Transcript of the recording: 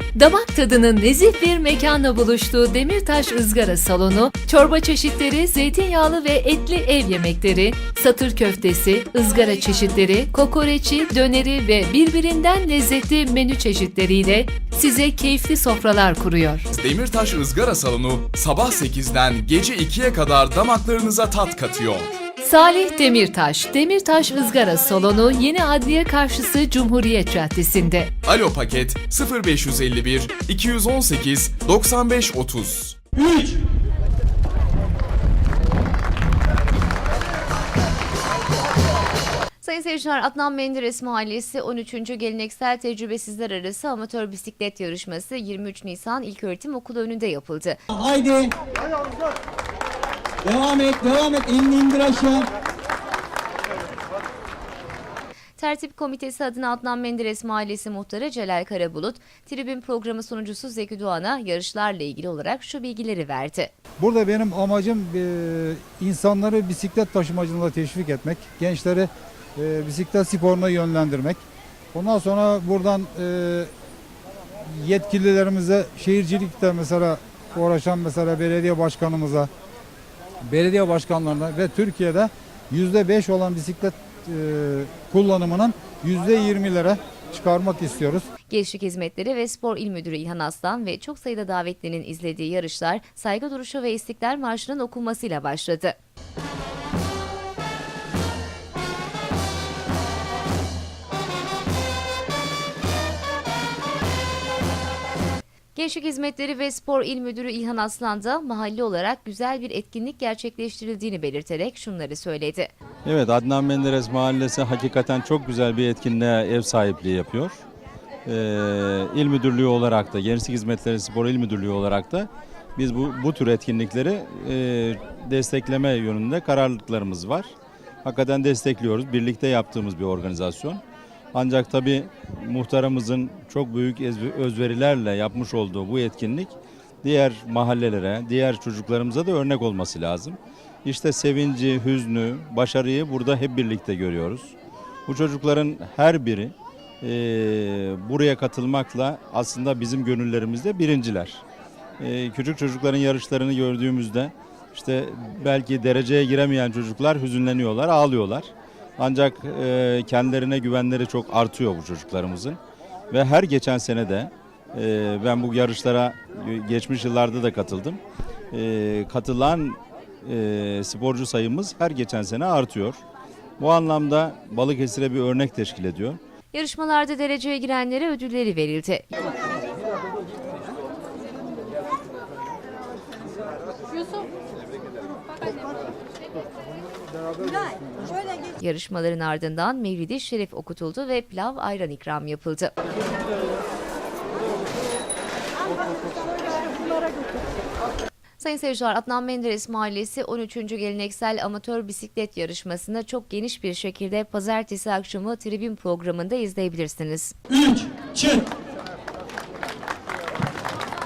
Damak tadının nezih bir mekanla buluştuğu Demirtaş Izgara Salonu, çorba çeşitleri, zeytinyağlı ve etli ev yemekleri, satır köftesi, ızgara çeşitleri, kokoreçi, döneri ve birbirinden lezzetli menü çeşitleriyle size keyifli sofralar kuruyor. Demirtaş Izgara Salonu sabah 8'den gece 2'ye kadar damaklarınıza tat katıyor. Salih Demirtaş, Demirtaş Izgara Salonu Yeni Adliye Karşısı Cumhuriyet Caddesi'nde. Alo paket 0551 218 95 30. 3 Sayın seyirciler Adnan Menderes Mahallesi 13. Geleneksel Tecrübesizler Arası Amatör Bisiklet Yarışması 23 Nisan İlköğretim Okulu önünde yapıldı. Haydi. Devam et, devam et. Elini indir aşağı. Tertip Komitesi adına Adnan Menderes Mahallesi Muhtarı Celal Karabulut, tribün programı sunucusu Zeki Doğan'a yarışlarla ilgili olarak şu bilgileri verdi. Burada benim amacım e, insanları bisiklet taşımacılığına teşvik etmek, gençleri e, bisiklet sporuna yönlendirmek. Ondan sonra buradan e, yetkililerimize, şehircilikte mesela uğraşan mesela belediye başkanımıza, belediye başkanlarına ve Türkiye'de yüzde beş olan bisiklet e, kullanımının yüzde yirmilere çıkarmak istiyoruz. Gençlik Hizmetleri ve Spor İl Müdürü İlhan Aslan ve çok sayıda davetlinin izlediği yarışlar saygı duruşu ve İstiklal Marşı'nın okunmasıyla başladı. Gençlik Hizmetleri ve Spor İl Müdürü İlhan Aslan da mahalle olarak güzel bir etkinlik gerçekleştirildiğini belirterek şunları söyledi. Evet Adnan Menderes Mahallesi hakikaten çok güzel bir etkinliğe ev sahipliği yapıyor. Ee, İl Müdürlüğü olarak da Gençlik Hizmetleri Spor İl Müdürlüğü olarak da biz bu, bu tür etkinlikleri e, destekleme yönünde kararlılıklarımız var. Hakikaten destekliyoruz. Birlikte yaptığımız bir organizasyon. Ancak tabii muhtarımızın çok büyük özverilerle yapmış olduğu bu etkinlik diğer mahallelere, diğer çocuklarımıza da örnek olması lazım. İşte sevinci, hüznü, başarıyı burada hep birlikte görüyoruz. Bu çocukların her biri eee, buraya katılmakla aslında bizim gönüllerimizde birinciler. Eee, küçük çocukların yarışlarını gördüğümüzde işte belki dereceye giremeyen çocuklar hüzünleniyorlar, ağlıyorlar. Ancak eee, kendilerine güvenleri çok artıyor bu çocuklarımızın. Ve her geçen sene de eee, ben bu yarışlara geçmiş yıllarda da katıldım. Eee, katılan eee, sporcu sayımız her geçen sene artıyor. Bu anlamda Balıkesir'e bir örnek teşkil ediyor. Yarışmalarda dereceye girenlere ödülleri verildi. Yarışmaların ardından Mevlid-i Şerif okutuldu ve pilav ayran ikram yapıldı. Sayın seyirciler Adnan Menderes Mahallesi 13. Geleneksel Amatör Bisiklet Yarışması'nı çok geniş bir şekilde pazartesi akşamı tribün programında izleyebilirsiniz. 3 çık.